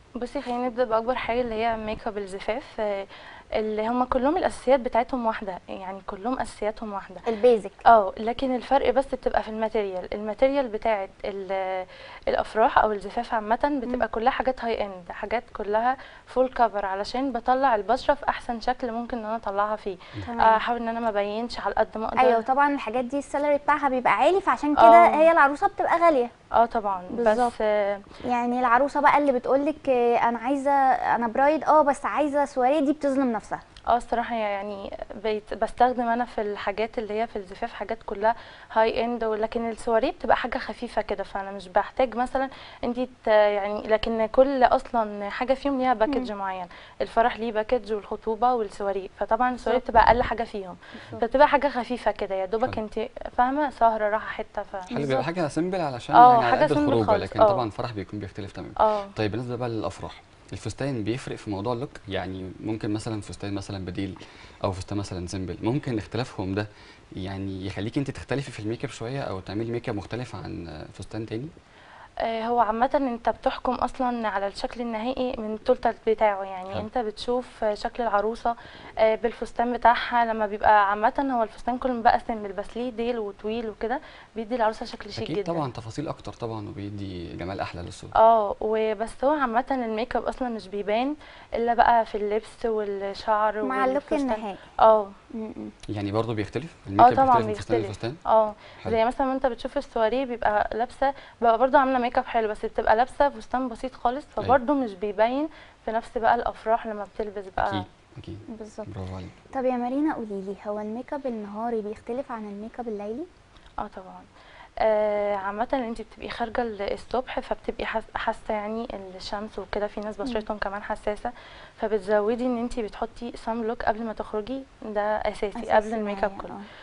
بصي خلينا نبدأ بأكبر حاجة اللي هي ميك أب الزفاف. اللي هم كلهم الأساسيات بتاعتهم واحدة يعني كلهم أساسياتهم واحدة. البيزك آه لكن الفرق بس بتبقى في الماتيريال. الماتيريال بتاعت ال- الأفراح أو الزفاف عامة بتبقى كلها حاجات هاي اند حاجات كلها فول كفر علشان بطلع البشرة في أحسن شكل ممكن إن أنا أطلعها فيه. آه، أحاول إن أنا ما ابينش على قد ما أقدر. أيوه طبعا الحاجات دي السالري بتاعها بيبقى عالي فعشان كده آه. هي العروسة بتبقى غالية. آه طبعا. بالظبط. بس آه، يعني العروسة بقى اللي بتقولك آه، أنا عايزة أنا برايد آه بس عايزة سواريه دي بتظلم نفسها. آه الصراحة يعني بيت بستخدم أنا في الحاجات اللي هي في الزفاف حاجات كلها هاي اند لكن السواريه بتبقى حاجة خفيفة كده فأنا مش بحتاج مثلا انتي ت- يعني لكن كل أصلا حاجة فيهم ليها باكج معين. الفرح ليه باكج والخطوبة والسواريه فطبعا السواريه. بتبقى أقل حاجة فيهم. فبتبقى حاجة خفيفة كده يا دوبك حلو. انتي فاهمة؟ سهرة رايحة حتة ف بيبقى. حاجة سيمبل علشان آه، يعني على قد الخروجه خالص، لكن آه. طبعا الفرح بيكون بيختلف تماما. آه. طيب بالنسبة بقى للأفراح. الفستان بيفرق في موضوع اللوك؟ يعني ممكن مثلا فستان مثلا بديل أو فستان مثلا سيمبل. ممكن اختلافهم ده يعني يخليكي انت تختلفي في الميك أب شوية أو تعملي ميك أب مختلف عن فستان تاني؟ هو عامة انت بتحكم أصلا على الشكل النهائي من التورته بتاعه يعني حلو. انت بتشوف آه، شكل العروسة آه، بالفستان بتاعها لما بيبقى عامة هو الفستان كله بقى سيمبل بس ليه ديل وطويل وكده بيدي العروسة شكل شيك أكيد جدا طبعا تفاصيل أكتر طبعا وبيدي جمال أحلى للصورة آه وبس هو عامة الميك اب أصلا مش بيبان إلا بقى في اللبس والشعر مع اللوك. النهائي آه. يعني برضه بيختلف الميك اب بيختلف من فستان بيختلف. لفستان آه حلو. زي مثلا انت بتشوف السواريه بيبقى لابسة بقى برضو عاملة ميك اب حلو بس بتبقى لابسة فستان بسيط خالص أيوة. فبرضو مش بيبين في نفس بقى الأفراح لما بتلبس بقى. أكيد أكيد. بالظبط. برافو عليك. طب يا مارينا قولي لي هو الميك اب النهاري بيختلف عن الميك اب الليلي؟ آه طبعا. آه عامة انت بتبقي خارجة ال- الصبح فبتبقي حاس- حاسة يعني الشمس وكده في ناس بشرتهم كمان حساسة فبتزودي إن انت بتحطي سان بلوك قبل ما تخرجي ده أساسي, أساسي قبل الميك اب معايا، كله. آه.